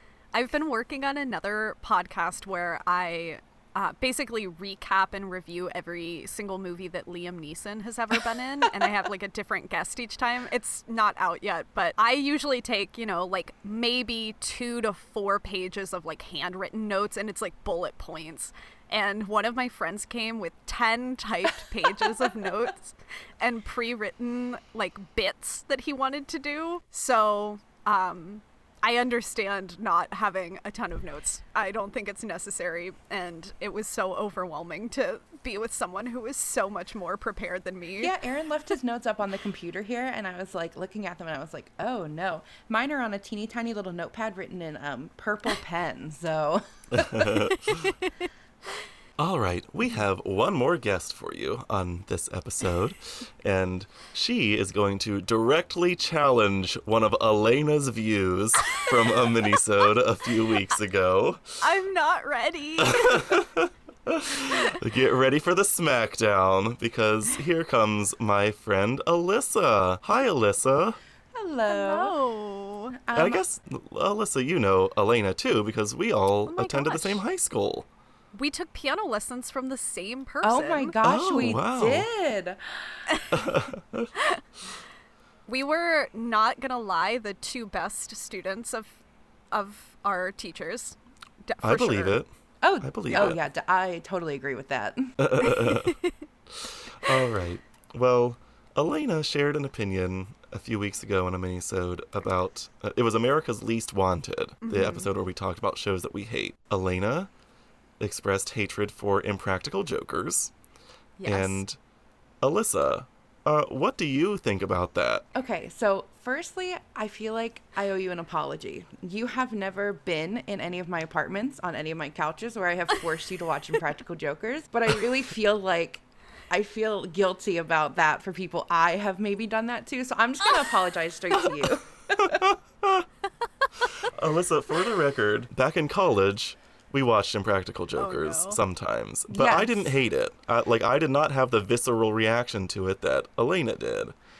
I've been working on another podcast where I uh, basically recap and review every single movie that Liam Neeson has ever been in, and I have like a different guest each time. It's not out yet, but I usually take you know like maybe two to four pages of like handwritten notes, and it's like bullet points. And one of my friends came with 10 typed pages of notes and pre written like bits that he wanted to do. So, um, I understand not having a ton of notes. I don't think it's necessary. And it was so overwhelming to be with someone who is so much more prepared than me. Yeah, Aaron left his notes up on the computer here, and I was like looking at them, and I was like, oh no, mine are on a teeny tiny little notepad written in um, purple pen. So All right, we have one more guest for you on this episode, and she is going to directly challenge one of Elena's views from a minisode a few weeks ago. I'm not ready. Get ready for the smackdown because here comes my friend Alyssa. Hi, Alyssa. hello. oh. And I Um, guess Alyssa, you know Elena too because we all Oh my attended the same high school. We took piano lessons from the same person. Oh my gosh, Oh, we wow. did. We were not gonna lie, the two best students of of our teachers. D- I believe sure. it. Oh, I believe it. oh it. yeah, d- I totally agree with that. All right. Well, Elena shared an opinion a few weeks ago in a minisode about uh, it was America's Least Wanted, the episode where we talked about shows that we hate. Elena expressed hatred for Impractical Jokers, Yes. and Alyssa, uh, what do you think about that? Okay, so firstly, I feel like I owe you an apology. You have never been in any of my apartments on any of my couches where I have forced you to watch Impractical Jokers, but I really feel like I feel guilty about that for people I have maybe done that to. So I'm just going to apologize straight to you. Alyssa, for the record, back in college, we watched Impractical oh, Jokers no. sometimes, but I didn't hate it. I, like I did not have the visceral reaction to it that Elena did.